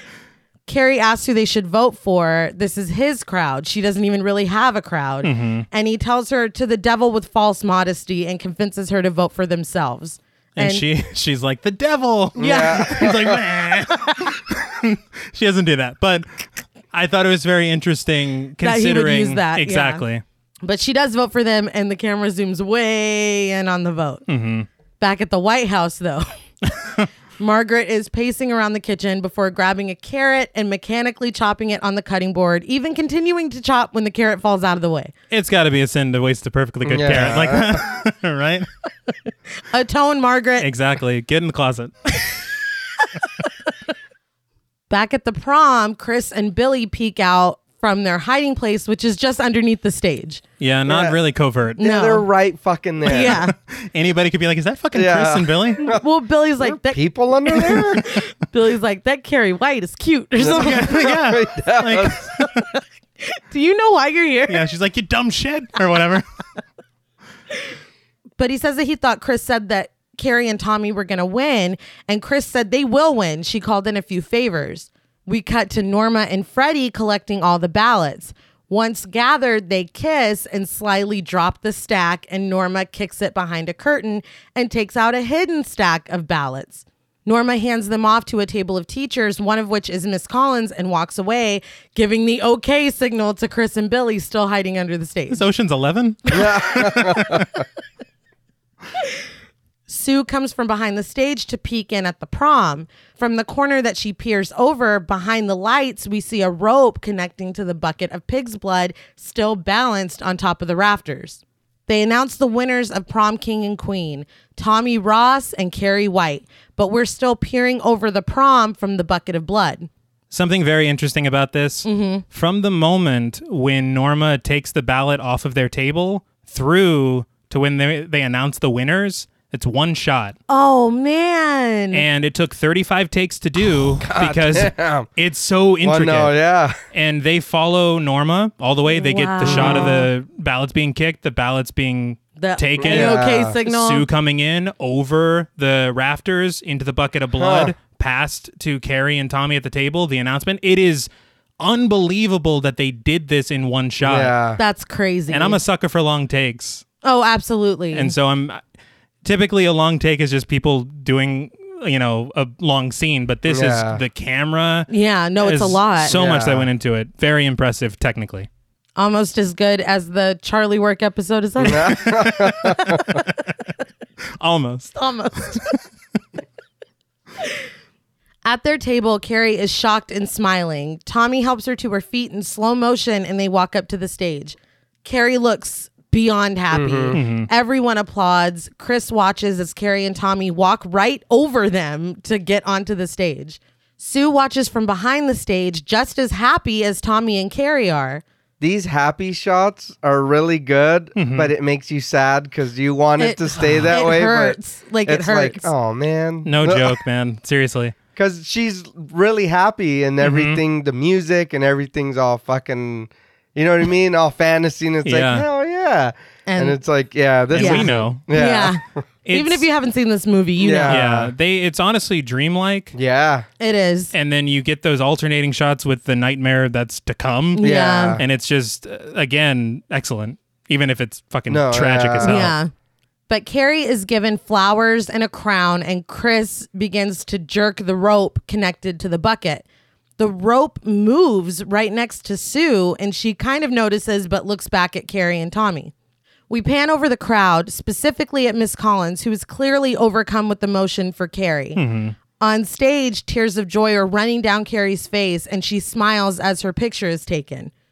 Carrie asks who they should vote for. This is his crowd. She doesn't even really have a crowd. Mm-hmm. And he tells her to the devil with false modesty and convinces her to vote for themselves. and, she she's like the devil. yeah. He's like, "Meh." she doesn't do that, but. I thought it was very interesting That he would considering use that, yeah. exactly. But she does vote for them, and the camera zooms way in on the vote. Mm-hmm. Back at the White House, though, Margaret is pacing around the kitchen before grabbing a carrot and mechanically chopping it on the cutting board, even continuing to chop when the carrot falls out of the way. It's got to be a sin to waste a perfectly good Yeah. carrot like that, right? Atone, Margaret. Exactly. Get in the closet. Back at the prom, Chris and Billy peek out from their hiding place, which is just underneath the stage. Yeah, not Yeah. really covert. No. They're right fucking there. Yeah. Anybody could be like, "Is that fucking Yeah. Chris and Billy?" well, Billy's like that. People under there. Billy's like that. Carrie White is cute or something. yeah, That like, was- Do you know why you're here? yeah. She's like, "You dumb shit" or whatever. But he says that he thought Chris said that Carrie and Tommy were going to win, and Chris said they will win. She called in a few favors. We cut to Norma and Freddie collecting all the ballots. Once gathered, they kiss and slyly drop the stack, and Norma kicks it behind a curtain and takes out a hidden stack of ballots. Norma hands them off to a table of teachers, one of which is Miss Collins, and walks away, giving the okay signal to Chris and Billy, still hiding under the stage. It's Ocean's Eleven. Sue comes from behind the stage to peek in at the prom. From the corner that she peers over, behind the lights, we see a rope connecting to the bucket of pig's blood still balanced on top of the rafters. They announce the winners of Prom King and Queen, Tommy Ross and Carrie White, but we're still peering over the prom from the bucket of blood. Something very interesting about this. Mm-hmm. From the moment when Norma takes the ballot off of their table through to when they, they announce the winners, it's one shot. Oh man. And it took 35 takes to do because damn. it's so Oh intricate. no, yeah. And they follow Norma all the way. They get the shot of the ballots being kicked, the ballots being the taken. the okay Yeah. signal. Sue coming in over the rafters into the bucket of blood, passed to Carrie and Tommy at the table. The announcement. It is unbelievable that they did this in one shot. Yeah. That's crazy. uh, And I'm a sucker for long takes, Oh, absolutely. and so I'm typically a long take is just people doing you know a long scene, but this Yeah. is the camera. yeah, no, Oh, it's a is lot. So much Yeah. that went into it. Very impressive, technically. almost as good as the Charlie work episode is that Almost. almost. At their table, Carrie is shocked and smiling. Tommy helps her to her feet in slow motion and they walk up to the stage. Carrie looks beyond happy. Mm-hmm. Everyone applauds. Chris watches as Carrie and Tommy walk right over them to get onto the stage. Sue watches from behind the stage, just as happy as Tommy and Carrie are. These happy shots are really good, Mm-hmm. but it makes you sad because you want it, It- to stay that it way. but hurts. Like, it it's hurts. Like, oh man, No joke, man. Seriously. Because she's really happy and Mm-hmm. everything, the music and everything's all fucking, you know what I mean? All fantasy. And it's Yeah. like, hell yeah. And, And- it's like, yeah, this And is. we know. Yeah. yeah. Even It's- if you haven't seen this movie, you know. Yeah. yeah, they it's honestly dreamlike. Yeah. It is. and then you get those alternating shots with the nightmare that's to come Yeah. Yeah. and it's just uh, again excellent even if it's fucking No, tragic yeah. as hell Yeah. But Carrie is given flowers and a crown, and Chris begins to jerk the rope connected to the bucket. The rope moves right next to Sue, and she kind of notices but looks back at Carrie and Tommy. We pan over the crowd, specifically at Miss Collins, who is clearly overcome with emotion for Carrie. On stage, tears of joy are running down Carrie's face, and she smiles as her picture is taken.